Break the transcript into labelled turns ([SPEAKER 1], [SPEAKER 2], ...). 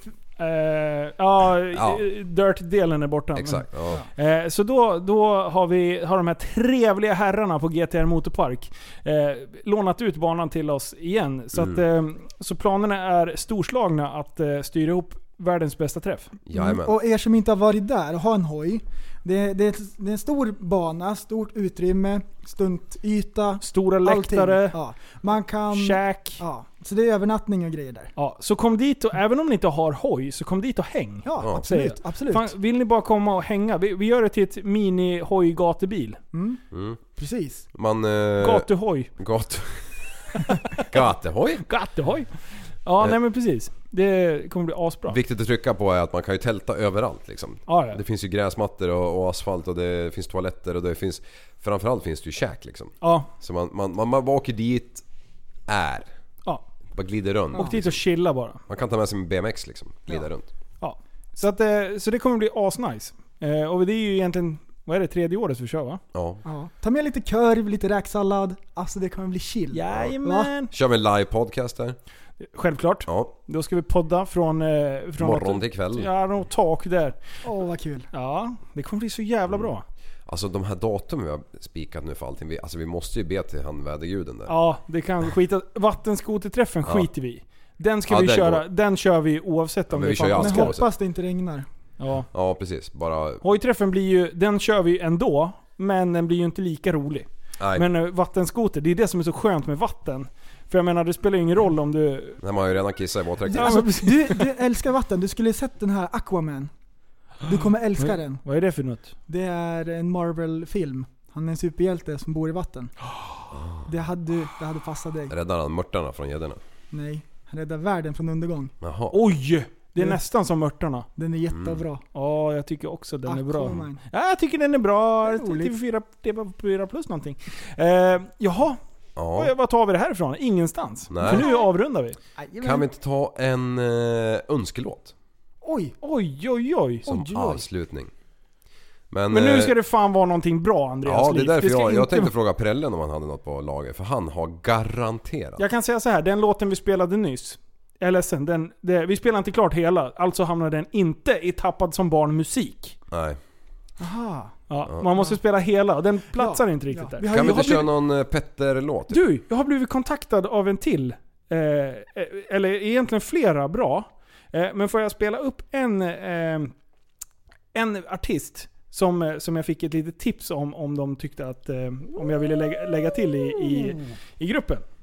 [SPEAKER 1] Eh, ja,
[SPEAKER 2] Ja.
[SPEAKER 1] Dirt-delen är borta. men-
[SPEAKER 2] Exakt. Ja.
[SPEAKER 1] Eh, så då, då har, vi, har de här trevliga herrarna på GTR Motorpark eh, lånat ut banan till oss igen. Så,
[SPEAKER 2] Mm.
[SPEAKER 1] att, eh, så planerna är storslagna att eh, styra ihop världens bästa träff.
[SPEAKER 2] Jajamän.
[SPEAKER 3] Mm, Och er som inte har varit där och har en hoj. Det, det, det är en stor bana, stort utrymme, stuntyta,
[SPEAKER 1] Stora
[SPEAKER 3] allting.
[SPEAKER 1] läktare,
[SPEAKER 3] Ja. Man kan...
[SPEAKER 1] käk.
[SPEAKER 3] Ja. Så det är övernattning och grejer där.
[SPEAKER 1] Ja, så kom dit och även om ni inte har hoj, så kom dit och häng.
[SPEAKER 3] Ja,
[SPEAKER 2] Ja.
[SPEAKER 3] absolut.
[SPEAKER 1] Säger
[SPEAKER 3] absolut.
[SPEAKER 1] Fan, vill ni bara komma och hänga? Vi, vi gör det till ett mini-hoj-gatubil.
[SPEAKER 3] Precis.
[SPEAKER 2] Man... Eh,
[SPEAKER 1] Gatuhoj.
[SPEAKER 2] Gat... Gatuhoj.
[SPEAKER 1] Gatuhoj! Ja,
[SPEAKER 2] Eh.
[SPEAKER 1] nej men precis. Det kommer bli asbra.
[SPEAKER 2] Viktigt att trycka på är att man kan ju tälta överallt liksom.
[SPEAKER 1] Ja, ja.
[SPEAKER 2] Det finns ju gräsmattor och, och asfalt och det finns toaletter och det finns... Framförallt finns det ju käk liksom.
[SPEAKER 1] Ja,
[SPEAKER 2] Så man, man, man, man bara åker dit, är.
[SPEAKER 1] ja.
[SPEAKER 2] Bara glider runt.
[SPEAKER 1] Åk dit och chilla bara.
[SPEAKER 2] Man kan ta med sig en BMX liksom. Glida runt.
[SPEAKER 1] Ja. Så, att, eh, så det kommer bli asnice. Eh, Och det är ju egentligen, vad är det, tredje året vi kör va?
[SPEAKER 2] Ja.
[SPEAKER 3] Ja. Ta med lite korv, lite räksallad. Alltså det kommer bli chill.
[SPEAKER 1] Jajamän!
[SPEAKER 2] Kör vi en live podcast där.
[SPEAKER 1] Självklart.
[SPEAKER 2] Ja.
[SPEAKER 1] Då ska vi podda från... eh, från
[SPEAKER 2] Morgon till kväll.
[SPEAKER 1] Ja, något tak där.
[SPEAKER 3] Åh vad kul.
[SPEAKER 1] Ja, det kommer bli så jävla bra.
[SPEAKER 2] Alltså de här datumen vi har spikat nu för allting. Vi, alltså vi måste ju be till han väderguden där.
[SPEAKER 1] Ja, det kan skita... Vattenskoterträffen
[SPEAKER 2] Ja.
[SPEAKER 1] skiter vi i. Den ska
[SPEAKER 2] Ja,
[SPEAKER 1] vi
[SPEAKER 2] den
[SPEAKER 1] köra,
[SPEAKER 2] går.
[SPEAKER 1] den kör vi oavsett om
[SPEAKER 2] men
[SPEAKER 1] det
[SPEAKER 2] vi kör ju
[SPEAKER 1] fan-
[SPEAKER 3] Men
[SPEAKER 2] Ska jag
[SPEAKER 3] hoppas det inte regnar.
[SPEAKER 1] Ja.
[SPEAKER 2] Ja precis, bara...
[SPEAKER 1] Hojträffen blir ju, den kör vi ju ändå, men den blir ju inte lika rolig.
[SPEAKER 2] Nej,
[SPEAKER 1] Men eh, vattenskoter, det är det som är så skönt med vatten. För jag menar, det spelar ju ingen roll om du...
[SPEAKER 2] Nej, man har ju redan kissat i våtdräkten.
[SPEAKER 1] Ja,
[SPEAKER 3] Alltså,
[SPEAKER 1] men precis.
[SPEAKER 3] du, du älskar vatten, du skulle sett den här Aquaman. Du kommer
[SPEAKER 2] Mm.
[SPEAKER 3] älska den.
[SPEAKER 1] Vad är det för något?
[SPEAKER 3] Det är en Marvel-film. Han är en superhjälte som bor i vatten. Det hade, det hade passat dig.
[SPEAKER 2] Räddar han mörtarna från gäddorna?
[SPEAKER 3] Nej. Han räddar världen från undergång.
[SPEAKER 2] Jaha.
[SPEAKER 1] Oj! Det är
[SPEAKER 3] Mm.
[SPEAKER 1] nästan som örterna.
[SPEAKER 3] Den är
[SPEAKER 2] Mm.
[SPEAKER 3] jättebra.
[SPEAKER 1] Ja, jag tycker också den är bra.
[SPEAKER 3] Aquaman.
[SPEAKER 1] Ja, jag tycker den är bra.
[SPEAKER 3] Ah, Det är roligt.
[SPEAKER 1] TV4, TV4 plus någonting. Eh, jaha,
[SPEAKER 2] Ja.
[SPEAKER 1] ja. vad tar vi det här ifrån? Ingenstans.
[SPEAKER 2] Nej.
[SPEAKER 1] För nu avrundar vi.
[SPEAKER 3] Jajamän.
[SPEAKER 2] Kan vi inte ta en eh, önskelåt
[SPEAKER 3] Oj!
[SPEAKER 1] Oj, oj, oj.
[SPEAKER 2] som
[SPEAKER 1] oj, oj.
[SPEAKER 2] avslutning? Men,
[SPEAKER 1] Men nu
[SPEAKER 2] eh,
[SPEAKER 1] ska det fan vara någonting bra Andreas
[SPEAKER 2] Ja, det är
[SPEAKER 1] liv.
[SPEAKER 2] därför
[SPEAKER 1] ska
[SPEAKER 2] jag, jag
[SPEAKER 1] inte-
[SPEAKER 2] tänkte fråga Prellen om han hade något på lager, för han har garanterat.
[SPEAKER 1] Jag kan säga så här, den låten vi spelade nyss. Jag är ledsen, den, det, vi spelade inte klart hela. Alltså hamnar den inte i Tappad som barn musik.
[SPEAKER 2] Nej.
[SPEAKER 3] Aha.
[SPEAKER 1] Ja, Man måste spela hela och den platsar inte riktigt där.
[SPEAKER 3] Vi har,
[SPEAKER 2] Kan
[SPEAKER 3] ju-
[SPEAKER 2] vi
[SPEAKER 3] har
[SPEAKER 2] inte köra
[SPEAKER 3] blivit,
[SPEAKER 2] någon eh, Petter-låt?
[SPEAKER 1] Du, jag har blivit kontaktad av en till. Eh, eh, eller egentligen flera bra. Eh, men får jag spela upp en, eh, en artist som, eh, som jag fick ett litet tips om, om de tyckte att eh, om jag ville lägga, lägga till i, i, i gruppen.